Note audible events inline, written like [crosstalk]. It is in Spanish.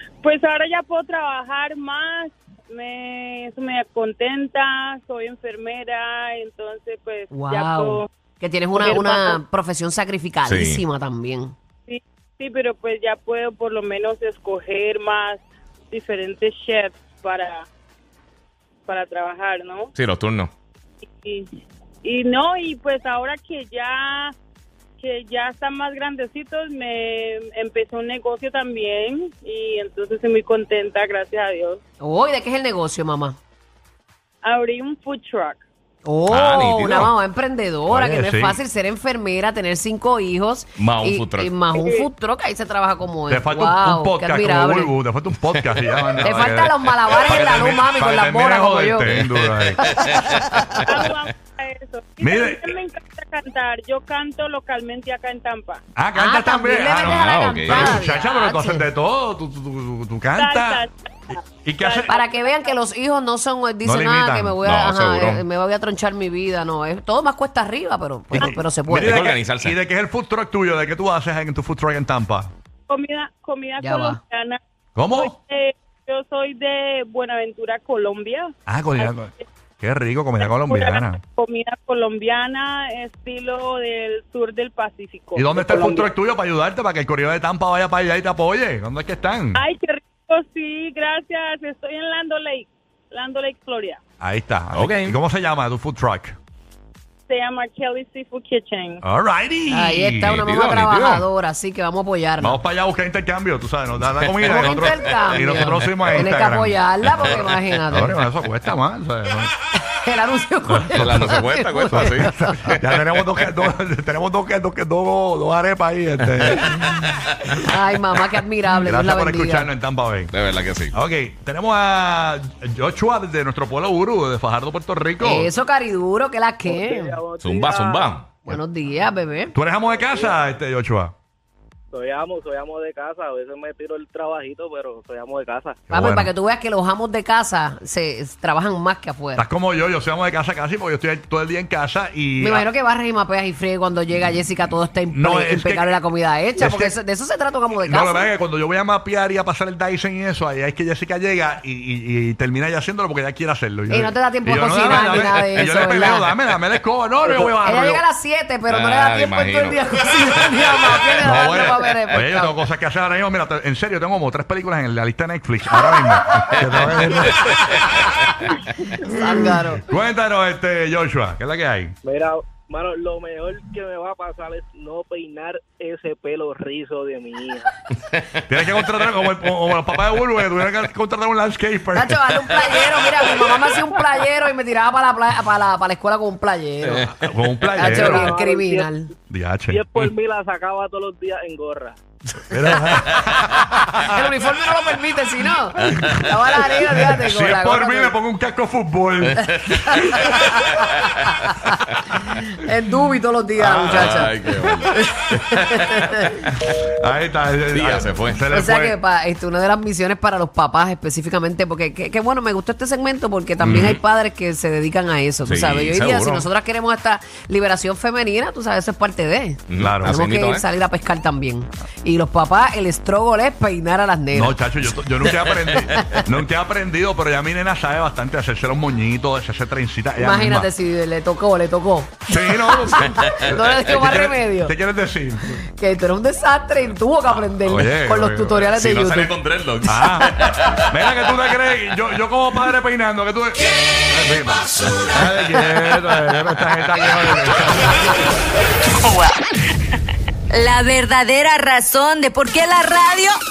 Pues ahora ya puedo trabajar más, me, eso me contenta, soy enfermera, entonces pues ya Wow. puedo, Que tienes una, Comer una papas. profesión sacrificadísima también. sí, sí, pero pues ya puedo por lo menos escoger más diferentes chefs para, para trabajar, ¿no? Sí, los turnos. Y, y no, y pues ahora que ya que ya están más grandecitos, me empecé un negocio también y entonces estoy muy contenta, gracias a Dios. Hoy, ¿de qué es el negocio, mamá? Abrí un food truck. Oh, Ah, nítido. una mamá emprendedora, Oye, que no sí. es fácil ser enfermera, tener cinco hijos. Más un y, food truck. y más un food truck, ahí se trabaja como Te es. falta un- un, Wow, qué podcast como admirable. Bulbu, te falta un [laughs] podcast. y ya, anda, Te para que- faltan los malabares para en la que luz, termine- mami, con para las que termine bolas como yo. joderte, sin duda, eh. [laughs] Vamos, vamos a eso. Y Mire. también me encanta cantar. Yo canto localmente acca en Tampa. Ah, canta Ah, también. también le metes a la no, ok. cantada, Pero, muchacha, pero tú diache. haces de todo. Tú, tú, tú- tú cantas. Salsa, ¿Y, y qué haces? Para que vean que los hijos no son, dicen, No ah, limitan. que me voy a, No, ajá, seguro. eh, me voy a tronchar mi vida, no, es, todo más cuesta arriba, pero, pero, pero se Mira, ¿y puede. Hay Mira, de que qué- organizarse. ¿Y de qué es el food truck tuyo? ¿De qué tú haces en tu food truck en Tampa? comida comida Ya va. colombiana. Soy ¿Cómo? de- yo soy de Buenaventura, Colombia. Ah, comida. Qué rico, comida colombiana. Comida colombiana, estilo del sur del Pacífico. ¿Y dónde de está el food Colombia. truck tuyo para ayudarte, para que el correo de Tampa vaya para allá y te apoye? ¿Dónde es que están? Ay, qué rico, sí, gracias. Estoy en Lando Lake, Lando Lake, Florida. Ahí está. Ok. ¿Y cómo se llama tu food truck? Se llama Kelly Seafood Kitchen. Alrighty. Ahí está una mamá Nítido, nítido. trabajadora, así que vamos a apoyarla. Vamos para allá a buscar intercambio, tú sabes, nos dan la comida Como y nosotros, intercambio. y nosotros subimos a Tienes que Instagram. apoyarla porque imagínate. Ahora, bueno, eso cuesta más. ¿sabes? No- [laughs] [laughs] el anuncio cuesta. La no se cuesta, cuesta, sí. ya tenemos dos, que- dos- tenemos dos, que- dos, que- dos, dos arepas ahí. este. Ay, mamá, qué admirable. Dios Gracias la por bendiga. escucharnos en Tampa Bay. De verdad [laughs] que sí. Ok, tenemos a Joshua desde nuestro pueblo Uru, de Fajardo, Puerto Rico. Eso, cariduro, que la que. Ah, Zumba, zumba. Buenos días, bebé. ¿Tú eres amo de casa, este Joshua? Soy amo, soy amo de casa. A veces me tiro el trabajito, pero soy amo de casa. Qué Vamos, bueno. para que tú veas que los amos de casa se, se trabajan más que afuera. Estás como yo, yo soy amo de casa casi porque yo estoy todo el día en casa y... Me imagino que barres y mapeas y friegas cuando llega Jessica, todo está impe- No, es impecable que- la comida hecha, es porque que- eso- de eso se trata como de No, casa. la verdad es que cuando yo voy a mapear y a pasar el Dyson y eso, ahí es que Jessica llega y, y- y termina ya haciéndolo porque ya quiere hacerlo. Y no te da tiempo y a yo, no, cocinar dame, ni dame. nada de Y yo eso, le peleo, ¿verdad? dame, dame la escoba. No, no, yo voy a Ella barro, yo- llega a las 7, pero no le Ah, da me tiempo en todo el día [laughs] a imagino. cocinar ni a [laughs] mapear, ni a No, darle bueno, pa' ver el oye, yo tengo pescado. cosas que hacer ahora mismo. Mira, te- en serio, tengo como tres películas en la lista de Netflix ahora mismo. [laughs] Que tengo que ver. Zángaro. Cuéntanos, este, Joshua, ¿qué es la que hay? Mira, Mano, lo mejor que me va a pasar es no peinar ese pelo rizo de mi hija. Tienes que contratar como, el- como los papás de Bulbo que tuvieron que contratar un landscaper. Nacho, dale un playero. Mira, mi mamá me hacía [laughs] un playero y me tiraba para la, playa- para la, para la escuela con un playero. Con un Nacho, Eh, playero. bien criminal. Diache. Y es por mí la sacaba todos los días en gorra. Mira, El uniforme no lo permite, si no. Estaba la nena, fíjate. si con es la por gorra mí, con- me pongo un casco de fútbol. [laughs] En dubi todos los días, muchacha. Ay, qué bueno. Ahí está. Sí, ya ah, se fue. Se le O sea fue. que pa- este, una de las misiones para los papás específicamente, porque que, que bueno, me gustó este segmento porque también hay padres que se dedican a eso, tú Sí, sabes. Y hoy día, seguro. si nosotras queremos esta liberación femenina, tú sabes, eso es parte de. Claro. Así Tenemos mismo, que ¿eh? salir a pescar también. Y los papás, el struggle es peinar a las nenas. No, chacho, yo, yo nunca he aprendido. [laughs] nunca he aprendido, pero ya mi nena sabe bastante hacerse los moñitos, hacerse trencita. ella Imagínate misma. si le tocó, le tocó. Sí, [laughs] no. No le dio más remedio. ¿Qué quieres decir? Que esto era un desastre y tuvo que aprender Oye, con los oye, tutoriales Si de no YouTube. sale con dreadlocks. Ah, mira que tú te crees, yo, yo como padre peinando, que tú... ¿Qué basura? eh, La verdadera razón de por qué la radio